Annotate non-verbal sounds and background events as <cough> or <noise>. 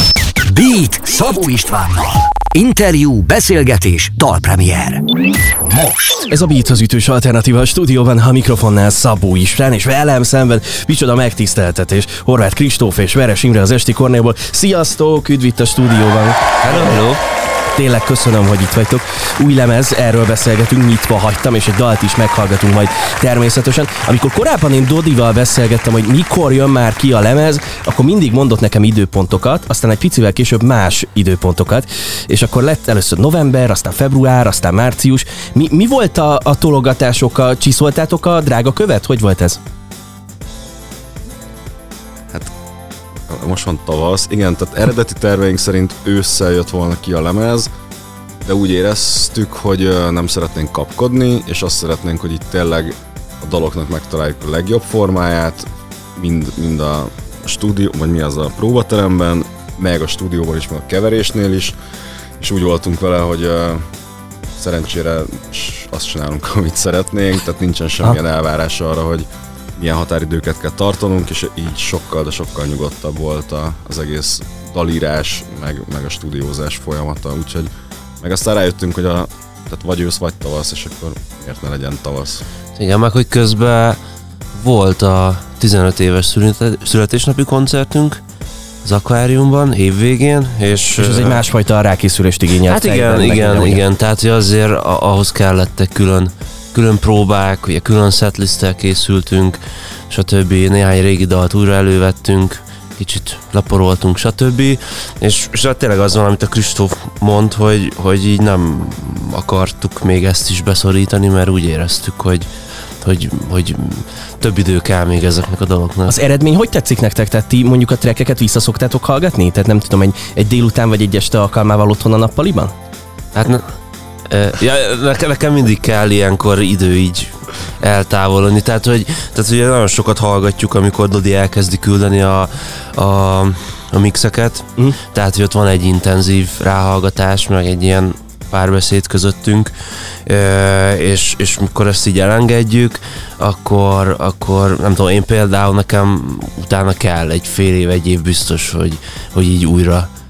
Beat Szabó Istvánnal. Interjú, beszélgetés, dalpremier. Most. Ez a Beat az ütős alternatíva a stúdióban, a mikrofonnál Szabó István, és velem szemben micsoda megtiszteltetés. Horváth Kristóf és Veres Imre az Esti Kornéból. Sziasztok, üdv itt a stúdióban. Hello, hello. Tényleg köszönöm, hogy itt vagytok. Új lemez, erről beszélgetünk, nyitva hagytam, és egy dalt is meghallgatunk majd természetesen. Amikor korábban én Dodival beszélgettem, hogy mikor jön már ki a lemez, akkor mindig mondott nekem időpontokat, aztán egy picivel később más időpontokat, és akkor lett először november, aztán február, aztán március. Mi, mi volt a, a tologatások? Csiszoltátok a drága követ? Hogy volt ez? Most van tavasz. Igen, tehát eredeti terveink szerint ősszel jött volna ki a lemez, de úgy éreztük, hogy nem szeretnénk kapkodni, és azt szeretnénk, hogy itt tényleg a daloknak megtaláljuk a legjobb formáját, mind, mind a stúdió, vagy mi az a próbateremben, meg a stúdióban is, meg a keverésnél is, és úgy voltunk vele, hogy uh, szerencsére azt csinálunk, <laughs> amit szeretnénk, tehát nincsen semmilyen elvárás arra, hogy milyen határidőket kell tartanunk, és így sokkal, de sokkal nyugodtabb volt a, az egész dalírás, meg, meg a stúdiózás folyamata, úgyhogy meg aztán rájöttünk, hogy a, tehát vagy ősz, vagy tavasz, és akkor miért ne legyen tavasz. Igen, meg hogy közben volt a 15 éves születésnapi koncertünk, az akváriumban évvégén, és... És ez egy másfajta rákészülést igényelt. Hát igen, igen, igen, tehát azért ahhoz kellettek külön külön próbák, ugye külön setlisztel készültünk, stb. Néhány régi dalt újra elővettünk, kicsit laporoltunk, stb. És, és hát tényleg az van, amit a Kristóf mond, hogy, hogy így nem akartuk még ezt is beszorítani, mert úgy éreztük, hogy, hogy, hogy több idő kell még ezeknek a dolgoknak. Az eredmény hogy tetszik nektek? Tehát ti mondjuk a trekkeket visszaszoktátok hallgatni? Tehát nem tudom, egy, egy délután vagy egy este alkalmával otthon a nappaliban? Hát ne, Ja, nekem mindig kell ilyenkor idő így eltávolodni. Tehát, hogy, tehát, hogy nagyon sokat hallgatjuk, amikor Dodi elkezdi küldeni a, a, a mixeket. Mm. Tehát, hogy ott van egy intenzív ráhallgatás, meg egy ilyen párbeszéd közöttünk, és, és mikor ezt így elengedjük, akkor, akkor nem tudom, én például nekem utána kell egy fél év, egy év biztos, hogy, hogy így újra